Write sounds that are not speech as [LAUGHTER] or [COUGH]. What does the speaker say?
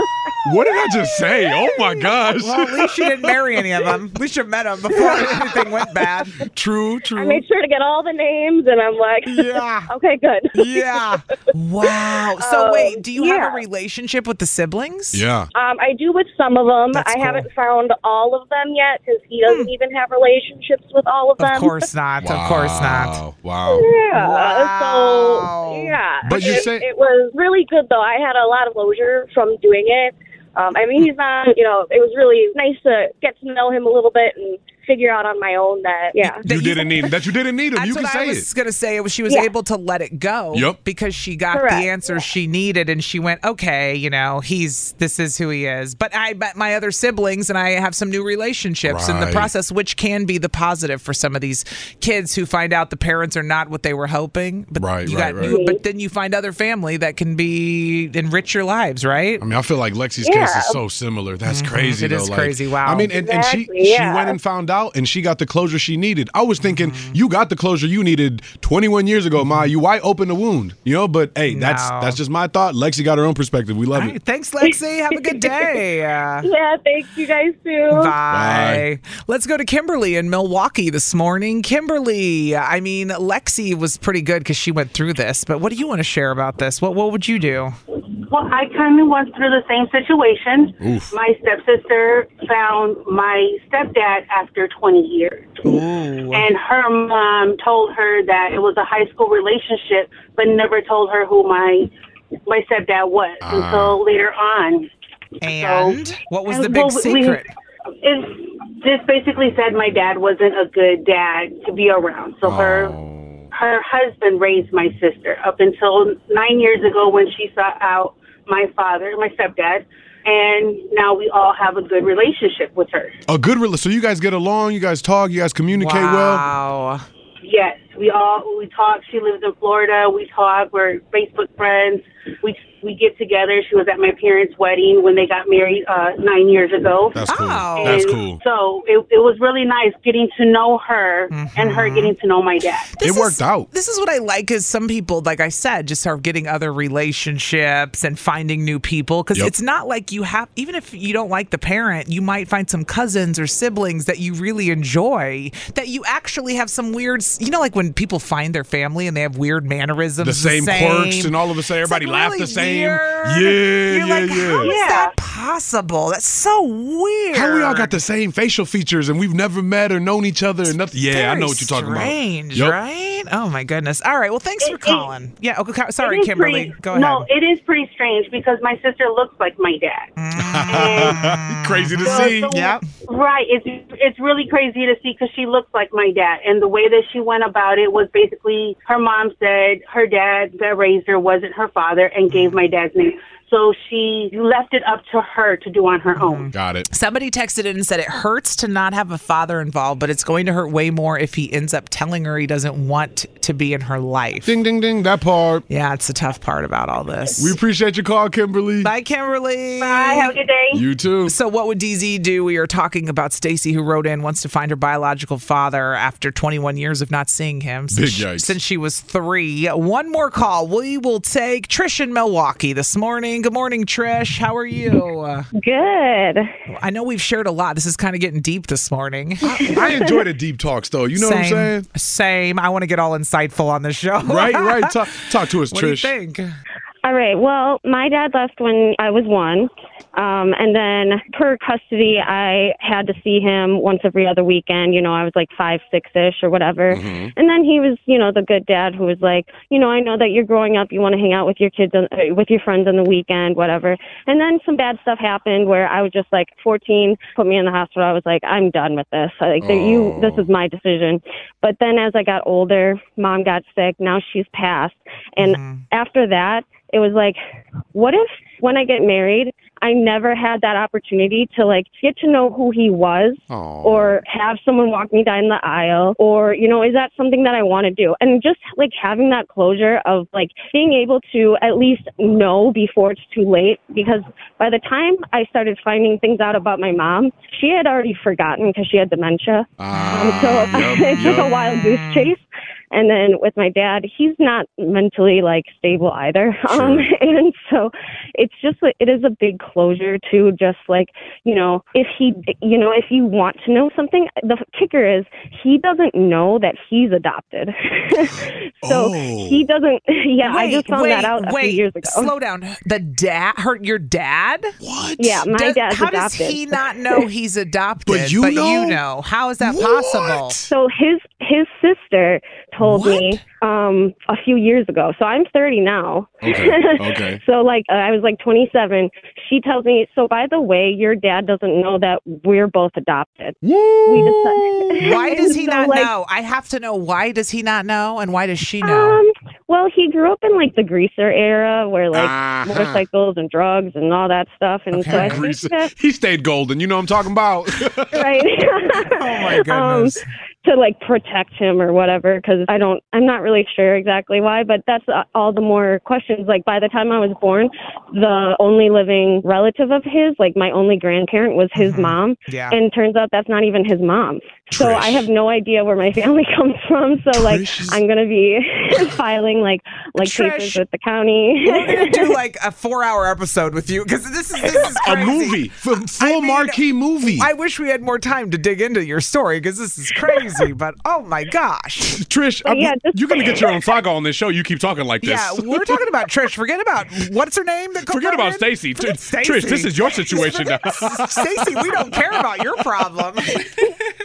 What did I just say? Oh my gosh. Well, at least you didn't marry any of them. At least you met them before [LAUGHS] anything went bad. true. I True. made sure to get all the names, and I'm like, Yeah. [LAUGHS] okay, good. [LAUGHS] Yeah. Wow. So Um, wait, do you have yeah. a relationship with the siblings? Yeah. Um, I do with some of them. That's I cool. Hmm. haven't found all of them yet because he doesn't even have relationships with all of them. Of course not. Of course not. Wow, Wow. Yeah. Wow. So yeah. But you it, say- it was really good though. I had a lot of closure from doing it. Um, I mean, he's not. You know, it was really nice to get to know him a little bit and figure out on my own that yeah. you didn't [LAUGHS] need that. You didn't need them. That's You what can I say was it. going to say. It was she was Yeah. able to let it go Yep. Oh, because she got Correct, the answers she needed, and she went, "Okay, you know, he's this is who he is." But I met my other siblings, and I have some new relationships in the Right. process, which can be the positive for some of these kids who find out the parents are not what they were hoping. But Right, you right, got right. new- but then you find other family that can be enrich your lives, right? Mm-hmm. I mean, I feel like Lexi's Yeah. case is so similar. That's crazy. It though. is like- crazy. Wow. I mean, and, and she Exactly, she yeah. went and found out, and she got the closure she needed. I was thinking, Mm-hmm. you got the closure you needed 21 years ago, Ma. You why open the wound? You know, but hey, that's No. that's just my thought. Lexi got her own perspective. We love All it. right, thanks, Lexi. Have [LAUGHS] a good day. Uh, Yeah, thanks you guys too. Bye. Let's go to Kimberly in Milwaukee this morning. Kimberly, I mean, Lexi was pretty good because she went through this, but what do you want to share about this? What What would you do? Well, I kind of went through the same situation. Oof. My stepsister found my stepdad after 20 years. And her mom told her that it was a high school relationship, but never told her who my my stepdad was Ah. until later on. And what was the And, big well, we- we- secret? It just basically said my dad wasn't a good dad to be around. So her Oh. her husband raised my sister up until nine years ago when she sought out my father, my stepdad, and now we all have a good relationship with her. A good rela- so you guys get along, you guys talk, you guys communicate well. wow. Yes, we all we talk. She lives in Florida. We talk. We're Facebook friends. We we get together. She was at my parents' wedding when they got married uh, nine years ago. That's cool. Oh. That's And cool. So it, it was really nice getting to know her and her Mm-hmm. getting to know my dad. It worked is- out. This is what I like is some people, like I said, just are getting other relationships and finding new people. Because Yep. it's not like you have, even if you don't like the parent, you might find some cousins or siblings that you really enjoy that you actually have some weird, s- you know, like when people find their family and they have weird mannerisms, The same quirks, and all of a sudden It's, like, everybody laugh really the same. weird. Yeah, You're yeah, like, yeah. How is Yeah. that possible? That's so weird. How we all got the same facial features and we've never met or known each other or nothing. Yeah, I Very know what you're talking strange, about. Yup. right? Oh my goodness. All right. Well, thanks It- for it- calling. yeah. Okay. co- It Sorry, is Kimberly. pretty- Go ahead. No, it is pretty strange because my sister looks like my dad. [LAUGHS] Crazy to So- see. so- Yep. Right. It's it's really crazy to see because she looks like my dad, and the way that she went about it was basically her mom said her dad that raised her wasn't her father and gave Mm-hmm. my dad's name, so she left it up to her to do on Mm-hmm. her own. Got it. Somebody texted in and said it hurts to not have a father involved, but it's going to hurt way more if he ends up telling her he doesn't want to be in her life. Ding, ding, ding. That part. Yeah, it's the tough part about all this. We appreciate your call, Kimberly. Bye, Kimberly. Bye. Have a good day. You too. So, what would DZ do? We are talking about Stacy, who wrote in, wants to find her biological father after 21 years of not seeing him since, Big yikes. since she was three. One more call. We will take Trish in Milwaukee this morning. Good morning, Trish. How are you? Uh, Good. I know we've shared a lot. This is kind of getting deep this morning. I enjoy the deep talks, though. You know what I'm saying? Same. I want to get all insightful on this show. Right, [LAUGHS] right. Talk, talk to us, What do you Trish. think? All right. Well, my dad left when I was one. Um, and then per custody, I had to see him once every other weekend. You know, I was like five, six ish or Mm-hmm. whatever. Mm-hmm. And then he was, you know, the good dad who was like, you know, I know that you're growing up. You want to hang out with your kids, on, uh, with your friends on the weekend, whatever. And then some bad stuff happened where I was just like 14, put me in the hospital. I was like, I'm done with this. I, like, you, this is my decision. But then as I got older, mom got sick. Now she's passed. And after that, it was like, what if when I get married, I never had that opportunity to like get to know who he was or have someone walk me down the aisle or, you know, is that something that I want to do? And just like having that closure of like being able to at least know before it's too late because by the time I started finding things out about my mom, she had already forgotten because she had dementia. Um, Ah, So [LAUGHS] yup, it took a yup. wild goose chase. And then with my dad, he's not mentally like stable either. [LAUGHS] Um, and so it's just, like- it is a big closure to just like, you know, if he, you know, if you want to know something, the kicker is he doesn't know that he's adopted. [LAUGHS] so Oh. he doesn't, [LAUGHS] yeah, I Wait, just found wait, that out a wait. few years ago. Slow down. The dad, her, your dad. What? yeah, my Does- dad's how adopted. does he not know he's [LAUGHS] adopted? But you know? How is that What? possible? So his his sister told me um, a few years ago. So I'm 30 now. [LAUGHS] Okay, okay. so like uh, I was like 27. She tells me, so by the way, your dad doesn't know that we're both adopted. We [LAUGHS] decided- Why does he So, not like, know? I have to know why does he not know and why does she know? Um, well, he grew up in like the greaser era where like Uh-huh. motorcycles and drugs and all that stuff, and so I think Grease. He stayed golden. You know what I'm talking about. [LAUGHS] right. oh [LAUGHS] my goodness. to like protect him or whatever, because I don't, I'm not really sure exactly why, but that's uh, all the more questions. Like by the time I was born, the only living relative of his, like my only grandparent, was Mm-hmm. his mom, Yeah. and turns out that's not even his mom. So I have no idea where my [LAUGHS] family comes from. So like I'm gonna be [LAUGHS] filing like like papers Trish. with the county. [LAUGHS] We're gonna do like a four-hour episode with you because this is this is A crazy. movie. Full marquee movie. I wish we had more time to dig into your story because this is crazy. but oh my gosh, Trish, I'm- you're gonna get your own saga on this show. You keep talking like this. Yeah, we're talking about Trish. Forget about what's her name. That Forget about Stacy. Tr- Trish, this is your situation now. [LAUGHS] Stacy, we don't care about your problem.